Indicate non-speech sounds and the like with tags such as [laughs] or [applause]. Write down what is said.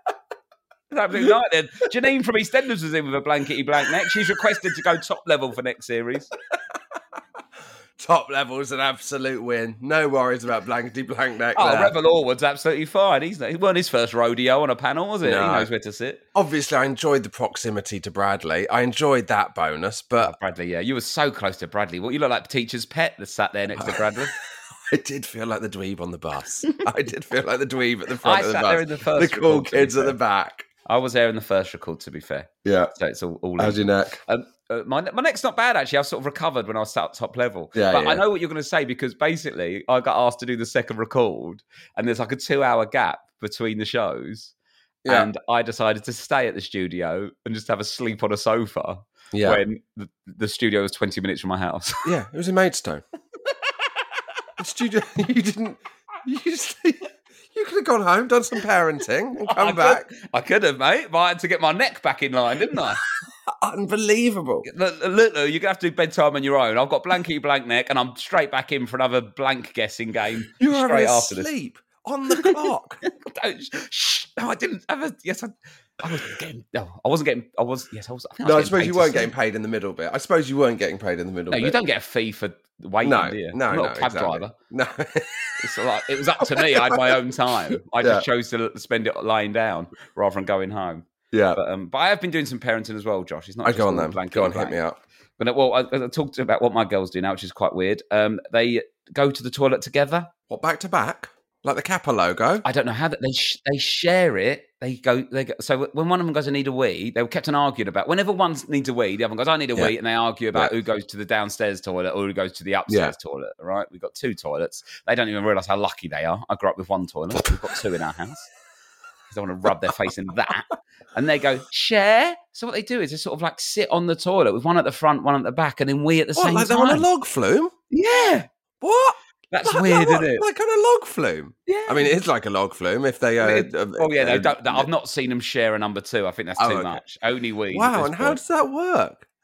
It's Absolute night then. Janine from EastEnders was in with a blankety blank neck. She's requested to go top level for next series. Top level is an absolute win. No worries about blankety blank neck. Oh, there. Revel Orwood's absolutely fine. He's not, he wasn't his first rodeo on a panel, was it? He No. knows where to sit. Obviously, I enjoyed the proximity to Bradley. I enjoyed that bonus, but Bradley, yeah, you were so close to Bradley. What you look like, teacher's pet that sat there [laughs] next to Bradley. [laughs] I did feel like the dweeb on the bus. I did feel like the dweeb at the front I of the sat bus. there in the first the cool record, to be kids at fair. the back. I was there in the first record, to be fair. Yeah, So it's all. all how's your neck? Um, uh, my, my neck's not bad actually. I've sort of recovered when I was at top level. Yeah, but yeah. I know what you're going to say because basically I got asked to do the second record, and there's like a two hour gap between the shows. Yeah, And I decided to stay at the studio and just have a sleep on a sofa yeah, when the, the studio was 20 minutes from my house. [laughs] yeah. It was in Maidstone. the studio. [laughs] You didn't. You just. [laughs] You could have gone home, done some parenting, and come I back. Could, I could have, mate, but I had to get my neck back in line, didn't I? Unbelievable. Look, look, Lou, you're gonna have to do bedtime on your own. I've got blankety blank neck, and I'm straight back in for another blank guessing game. [laughs] You were straight having a after this. sleep on [laughs] the clock. Don't, shh, no, I didn't. Have a, yes, I, I was getting. No, I wasn't getting. I was. Yes, I was. I think no, I was suppose paid you to weren't sleep. getting paid in the middle bit. I suppose you weren't getting paid in the middle No, bit. you don't get a fee for waiting. No, do you? no, I'm no, not a cab exactly. driver. [laughs] No. It's like it was [laughs] up to me. I had my own time. I just chose to spend it lying down rather than going home. yeah. But um, but I have been doing some parenting as well, Josh. It's not. I just Oh, go on all then. blankety Go on, blank. hit me up. But uh, well, I, I talked about what my girls do now, which is quite weird. Um, they go to the toilet together. What back to back? Like the Kappa logo? I don't know how that they sh- they share it. They go they go, so when one of them goes, I need a wee. They were kept on arguing about whenever one needs a wee, the other one goes, I need a Yeah. wee, and they argue about Yeah. who goes to the downstairs toilet or who goes to the upstairs toilet. All right, we've got two toilets. They don't even realize how lucky they are. I grew up with one toilet. We've got two in our house. 'Cause I want to rub their face in that. And they go share. So what they do is they sort of like sit on the toilet with one at the front, one at the back, and then we at the what, same like time. they're on a log flume? Yeah, What? that's Like- weird, like, isn't it? Like on a log flume? yeah. I mean, it is like a log flume if they. I Uh, mean, it- uh, oh yeah, uh, they don't, I've not seen them share a number two. I think that's too Oh, okay. much. Only we. at Wow, this and how point. does that work?